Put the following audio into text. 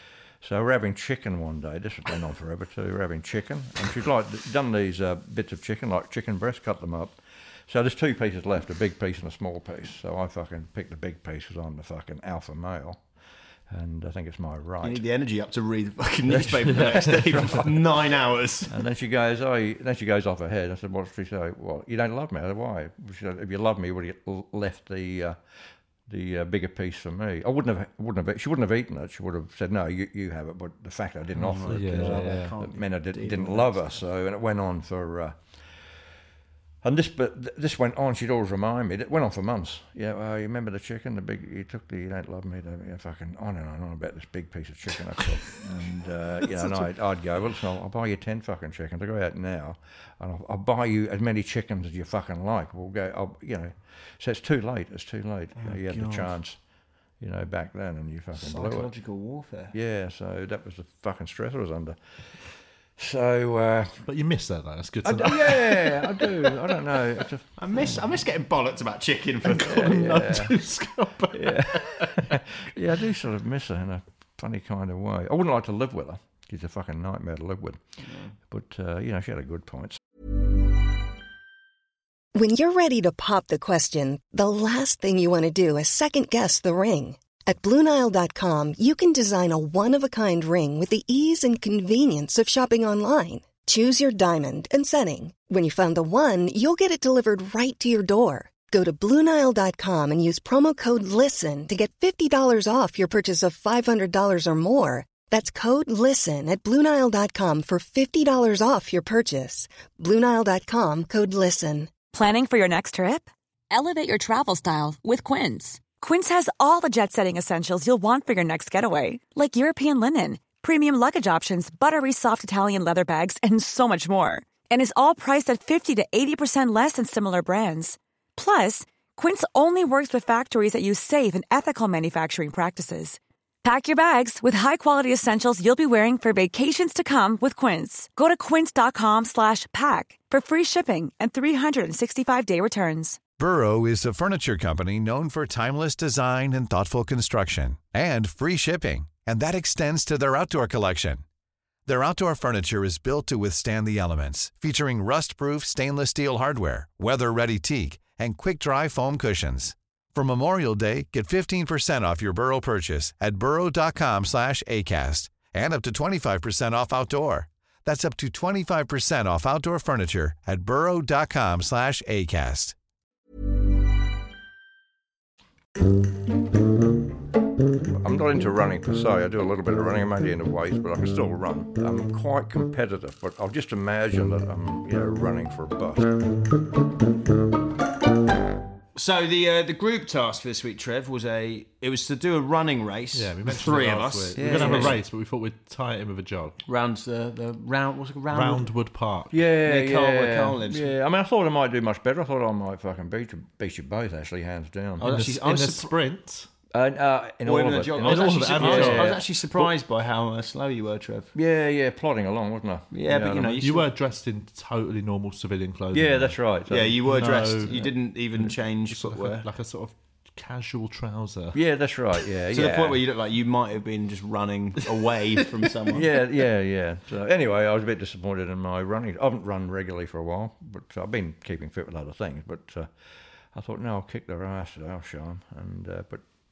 so we're having chicken one day. This has been on forever too. We're having chicken, and she'd like done these uh, bits of chicken, like chicken breast, cut them up. So there's two pieces left, a big piece and a small piece. So I fucking picked the big piece because I'm the fucking alpha male. and I think it's my You right. need the energy up to read the fucking newspaper the next day for nine hours. And then she goes, oh, then she goes off her head. I said, what? She said, well, you don't love me. I said, why? She said, if you love me, you would have l- left the uh, the uh, bigger piece for me. I wouldn't have, wouldn't have. She wouldn't have eaten it. She would have said, no, you, you have it. But the fact I didn't offer it, Mm, yeah, is, uh, yeah. that meant I didn't, didn't love her. So, and it went on for. Uh, and this, but th- this went on. She'd always remind me. It went on for months. Yeah, well, you remember the chicken, the big. You took the. You don't love me. Don't you? Fucking on and on and on about this big piece of chicken. I cooked. and uh, yeah, and I'd, I'd go. Well, listen, I'll, I'll buy you ten fucking chickens. I go out now, and I'll, I'll buy you as many chickens as you fucking like. We'll go. I'll, you know, so it's too late. It's too late. You, know, you had God. the chance, you know, back then, and you fucking blew it. Psychological warfare. Yeah, so that was the fucking stress I was under. So uh, But you missed that, though. That's good I to d- know. yeah, I do. I don't know. It's a, I miss I miss getting bollocks about chicken for Yeah, I do sort of miss her in a funny kind of way. I wouldn't like to live with her. She's a fucking nightmare to live with. But, uh, you know, she had a good points. When you're ready to pop the question, the last thing you want to do is second guess the ring. At Bluenile.com, you can design a one of a kind ring with the ease and convenience of shopping online. Choose your diamond and setting. When you find the one, you'll get it delivered right to your door. Go to Bluenile.com and use promo code LISTEN to get $50 off your purchase of $500 or more. That's code LISTEN at Bluenile.com for $50 off your purchase. Bluenile.com code LISTEN. Planning for your next trip? Elevate your travel style with Quince. Quince has all the jet setting essentials you'll want for your next getaway, like European linen, premium luggage options, buttery soft Italian leather bags, and so much more. And is all priced at 50 to 80% less than similar brands. Plus, Quince only works with factories that use safe and ethical manufacturing practices. Pack your bags with high-quality essentials you'll be wearing for vacations to come with Quince. Go to quince.com slash pack for free shipping and 365-day returns. Burrow is a furniture company known for timeless design and thoughtful construction and free shipping, and that extends to their outdoor collection. Their outdoor furniture is built to withstand the elements, featuring rust-proof stainless steel hardware, weather-ready teak, and quick-dry foam cushions. For Memorial Day, get 15% off your Burrow purchase at burrow.com/acast and up to 25% off outdoor. That's up to 25% off outdoor furniture at burrow.com/acast. I'm not into running per se. I do a little bit of running. I'm only into weights, but I can still run. I'm quite competitive, but I'll just imagine that I'm, you know, running for a bus. So the uh, the group task for this week, Trev, was a it was to do a running race. Yeah, we the mentioned three it of last us Week. We're going to have a race, but we thought we'd tie it in with a jog. round the the round. What's it round? Roundwood Park. Um, Yeah, Near Carl- where yeah, Carl lives. yeah. I mean, I thought I might do much better. I thought I might fucking beat you, beat you both, actually, hands down. I was In, actually, the, I in was the surpri- sprint, and, uh, in or all in of a it. jog. In I was all of actually it. surprised. and all I of was it. actually surprised by how uh, slow you were, Trev. Yeah, yeah, plodding along, wasn't I? Yeah, but you know, you, you were dressed in totally normal civilian clothing. yeah, that's right. So- yeah, you were No. dressed. You didn't even change like a, footwear like a sort of casual trouser. Yeah, that's right. Yeah, to yeah. the point where you looked like you might have been just running away from someone. yeah, yeah, yeah. So anyway, I was a bit disappointed in my running. I haven't run regularly for a while, but uh, I've been keeping fit with other things. But uh, I thought, no, I'll kick their ass today. I'll show 'em. And uh, but